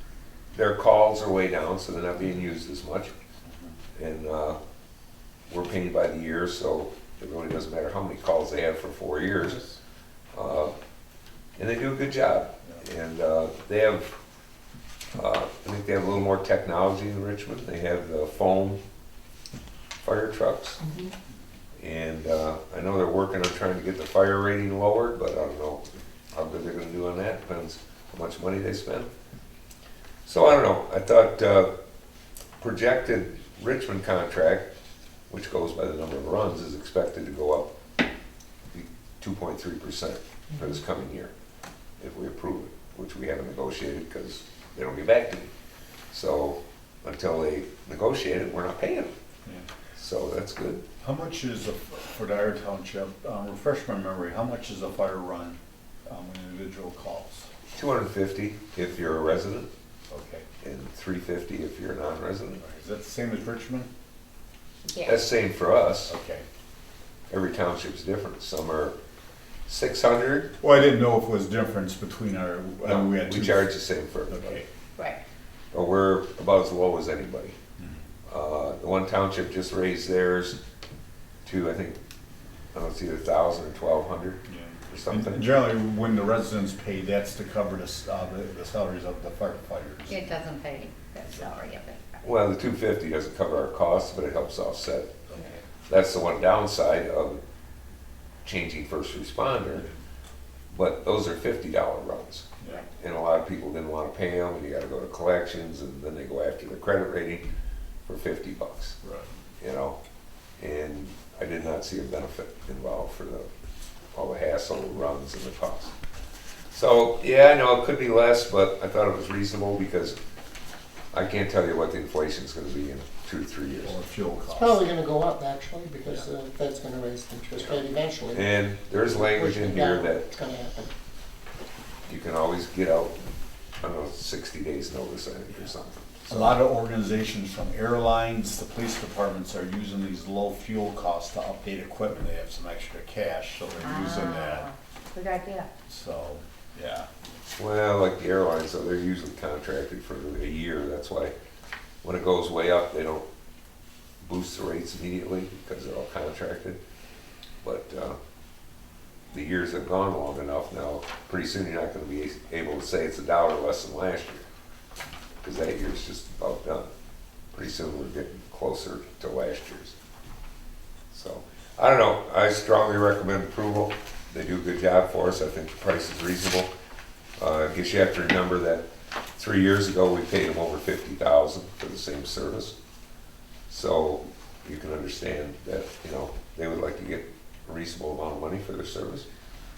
Their calls are way down, so they're not being used as much. And uh, we're paid by the year, so it really doesn't matter how many calls they have for four years. Uh, And they do a good job. And uh, they have, uh, I think they have a little more technology in Richmond. They have the foam fire trucks. Mhm. And uh, I know they're working on trying to get the fire rating lowered, but I don't know how good they're gonna do on that, depends how much money they spend. So I don't know, I thought uh, projected Richmond contract, which goes by the number of runs, is expected to go up two point three percent for this coming year, if we approve it, which we haven't negotiated, because they don't get back to me. So until they negotiate it, we're not paying them, Yeah. so that's good. How much is, a- for Dyer Township, um, refresh my memory, how much is a fire run um, when an individual calls? Two hundred and fifty if you're a resident, Okay, and three fifty if you're a non-resident. is that the same as Richmond? yeah. That's same for us. Okay. Every township's different. Some are six hundred. Well, I didn't know if it was difference between our, I mean, we had two. We charge the same for Okay. everybody. Right. But we're about as low as anybody. Uh, the one township just raised theirs to, I think, I don't see, a thousand or twelve hundred Yeah. or something. And Generally, when the residents pay, that's to cover the, s- uh, the- the salaries of the firefighters. It doesn't pay that salary of it. Well, the two fifty doesn't cover our costs, but it helps offset. Okay. That's the one downside of changing first responder. But those are fifty dollar runs. Yeah. and a lot of people didn't want to pay them, and you got to go to collections, and then they go after their credit rating for fifty bucks, Right. you know. And I did not see a benefit involved for the all the hassle runs and the cost. So yeah, I know it could be less, but I thought it was reasonable because I can't tell you what the inflation's going to be in two to three years. Or fuel it's costs. probably gonna go up actually, because Yeah. uh, the Fed's gonna raise the interest rate eventually. And there's language in here Yeah, that It's gonna happen. you can always get out. I don't know, sixty days notice, I think, or something. A lot of organizations from airlines, the police departments are using these low fuel costs to update equipment. They have some extra cash, so they're using that. Ah, Good idea. So, yeah. Well, like the airlines, so they're usually contracted for a year, that's why when it goes way up, they don't boost the rates immediately because they're all contracted. But, uh, the years have gone long enough now, pretty soon you're not gonna be able to say it's a dollar less than last year. Cause that year's just about done. Pretty soon we're getting closer to last year's. So, I don't know, I strongly recommend approval. They do a good job for us, I think the price is reasonable. Uh, I guess you have to remember that three years ago, we paid them over fifty thousand for the same service. So you can understand that, you know, they would like to get a reasonable amount of money for their service.